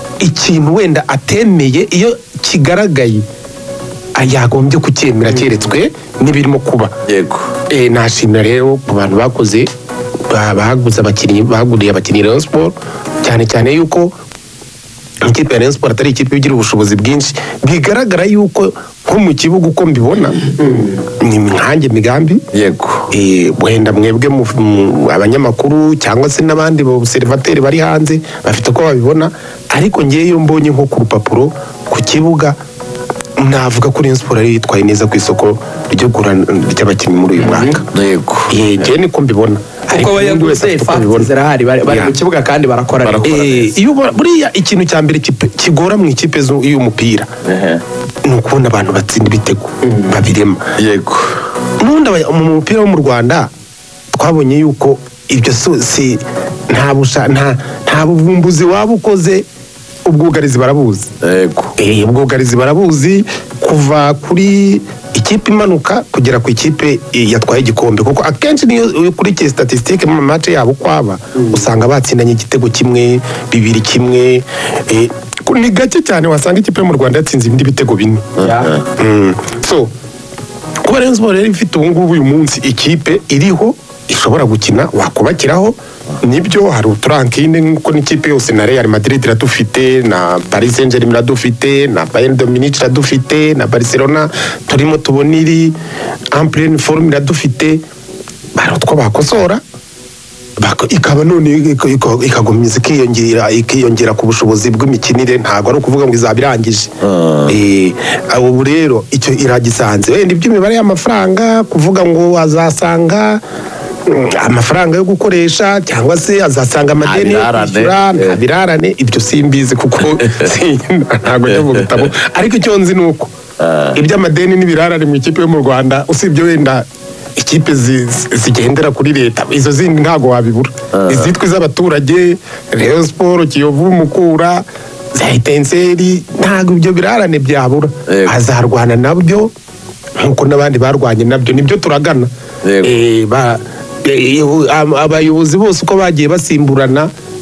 ikintu wenda atemeye iyo kigaragaye ah, yagombye kucyemera keretswe n'ibirimo kuba. Yego. Eh, nashimira rero ku bantu bakoze ba- baguze abakinnyi baguriye abakinnyi Rayon Sport cyane cyane yuko ikipe ya Rayon Sport atari ikipe igira ubushobozi bwinshi. Bigaragara yuko nko mu kibuga uko mbibona ni nkanjye migambi. Yego. Eh, wenda mwebwe abanyamakuru cyangwa se n'abandi obuserivateri bari hanze bafite uko babibona. Ariko ngewe iyo mbonye nko ku rupapuro ku kibuga navuga ko Rayon Sport ari yitwaye neza ku isoko ry'abakinnyi muri uyu mwaka. Yego. Eh, ngewe niko mbibona. Kuko abayaguze fagiti zirahari bari mu kibuga kandi barakora. Eh, iyo ubona- buriya ikintu cya mbere kigora mu ikipe y'umupira ni ukubona abantu batsinda ibitego babirema. Yego. N'ubundi mu mupira wo mu rwanda twabonye yuko ibyo so- si nta busha- nta nta buvumbuzi waba ukoze ubwugarizi barabuzi. Yego. Eh, ubwugarizi barabuzi kuva kuri ikipe imanuka kugera ku ikipe yatwaye igikombe kuko akenshi niyo ukurikiye statisitike mu mace yabo uko aba usanga batsindanye igitego kimwe bibiri kimwe ku- ni gake cyane wasanga ikipe yo mu rwanda yatsinze ibindi bitego bine Yeah. Mm. so kuba Rayon Sport rero ifite ubu ngubu uyu munsi ikipe iriho ishobora gukina wakubakiraho. Nibyo hari uturankine nk'uko n'ikipe yose na Real Madrid iradufite na Paris Saint Germain iradufite na Bayern de Munich iradufite na Barcelona turimo tubona iri en pleine forme iradufite. Hari utwo bakosora bako- ikaba none ika- ika- ikakomeza ikiyongera ikiyongera ku bushobozi bw'imikinire. Ntabwo ari ukuvuga ngo izaba irangije Eh, ubu rero icyo iragisanze. Wenda iby'imibare y'amafaranga kuvuga ngo azasanga amafaranga yo gukoresha cyangwa se azasanga amadeni yo kwishyura nta Eh. birarane ibyo simbizi kuko ntabwo njya mu bitabo ariko icyo nzi ni uko iby'amadeni n'ibirarane mu ikipe yo mu rwanda usibye wenda ikipe zi- zi- zigendera kuri leta. Izo zindi ntabwo wabibura. Izitwa iz'abaturage Rayon Sport Kiyovu Mukura za Etenseri ntabwo ibyo birarane byabura. Hazarwana na byo nk'uko n'abandi barwanye na byo. Nibyo turagana. Eh, eh, ab- abayobozi bose uko bagiye basimburana